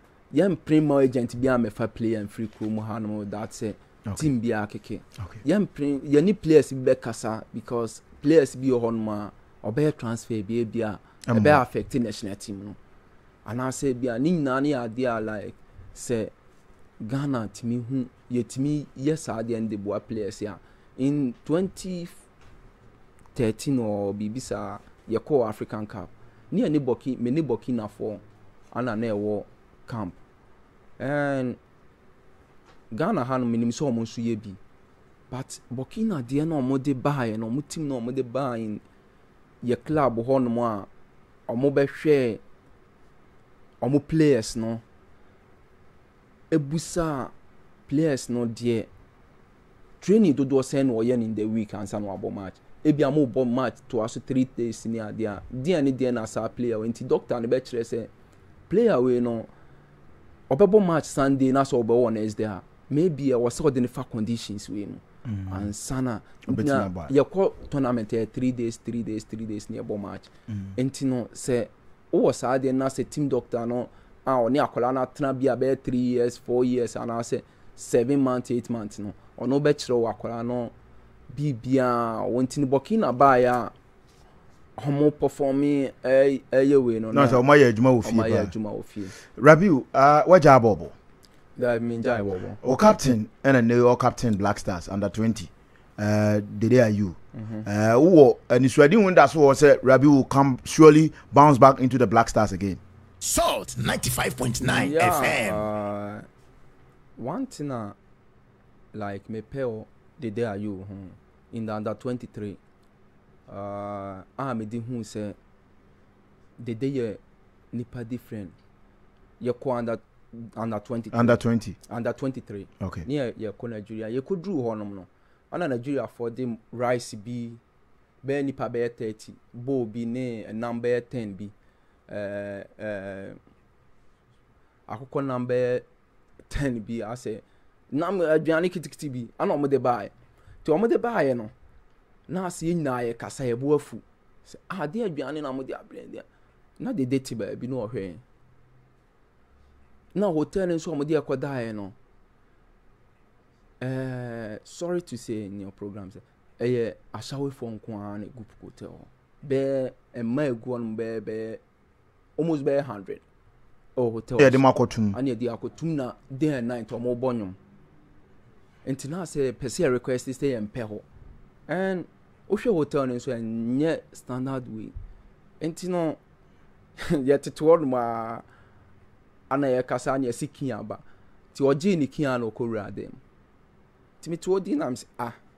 Yɛmpere ma agent bi a mɛfa player mfiri kurom ha no that sɛ team bi akeke. Yɛmpere yɛne players bi bɛkasa because players bi wɔ hɔnom a ɔbɛyɛ transfer bi ebi a ɛbɛyɛ affect national team no anaasɛ bi a ne nyinaa ne yɛ adeɛ a like sɛ Ghana tumi hu. yɛtumi yɛ saa deɛ no de boa players a, in twenty thirteen or biribi saa yɛkɔɔ African Cup ne yɛne Burki me ne Burkinafoɔ ana na ɛwɔ camp and Ghana ha no menim sɛ wɔn nso yɛ bi but Burkina deɛ na wɔde baeɛ no wɔn team na wɔde baeɛ no yɛ club hɔnom a wɔbɛhwɛ wɔn players no bisaa players no deɛ training dodoɔ sɛn na wɔyɛ no in the week ansa na wɔabɔ match ebi a mobɔ match toa so three days ne adeɛ a deɛ ne deɛ na saa player wɔ nti doctor no bɛkyerɛ sɛ player wei no ɔbɛbɔ match sunday na sɛ ɔbɛwɔ next day a maybe ɛwɔ sɛ ɔde ne fa conditions wei mu mm. ansa na yɛkɔ tournament ɛyɛ three days three days three days ne yɛbɔ match mm. nti no sɛ wowɔ saa adeɛ no na sɛ team doctor no a ɔne akwadaa no atena bi a bɛyɛ three years four years anaasɛ seven months eight months no ɔno bɛkyerɛ wɔ akwadaa no biribiara wɔn ti no burkina baayɛ a wɔn pɔfɔmi ɛyɛ wei no na sɛ wɔn ayɛ adwuma wɔ fie paa wɔn ayɛ adwuma wɔ fie rabiu ah, wagya abɔbɔ gya mi gya abɔbɔ o captain ɛna ne ɔ captain black stars under twenty Uh, dede are you? Mm-hmm. Uh, wowɔ anisoadehu uh, da so wɔ sɛ Rabi will come surely bounce back into the Black Stars again. Salt 95.9 yeah, FM. Uh, one thing uh, like me pɛl dede are you hmm, in the under 23 uh, a mede hu sɛ dede yɛ nipa different yɛkɔ under under twenty three under twenty under twenty three okay ne yɛ yɛkɔ nigeria yɛkɔ duru hɔ nom no ɛna nigeria fo de rice bi bɛyɛ nipa bɛyɛ thirty bowl bi ne ɛnam bɛyɛ ten bi ɛɛ ɛɛ akokɔ nam bɛyɛ. ten bi asɛ nam aduane kitikiti bi ɛna wɔn de baeɛ te wɔn de baeɛ no na aseɛ nyinaa yɛ kasa yɛ bo afu sɛ adeɛ ah, aduane na wɔn de abrɛ deɛ na dede te baabi na ɔhwɛ yɛn na hotel nso wɔn de ɛkɔ daeɛ no ɛɛ eh, sorry to say in your program sɛ ɛyɛ ahyɛwefoɔ nko ara na egu hotel hɔ bɛɛ mmaa egu hɔ nom bɛɛ bɛɛ. almost bɛyɛ hundred ɛwɔ hotel yɛde mo akɔtum ɛna yɛde akɔtum na day and night wɔn bɔ nnwom nti na sɛ pɛ sɛ request sɛ yɛn pɛ hɔ ɛn wohwɛ hotel no nso ɛnyɛ standard way nti no yɛtete hɔ nom aa ana yɛkasa ana yɛsi kin aba nti ɔgye ne kin a na ɔkɔ wura dɛm nti mi te hɔ di nam sɛ ah.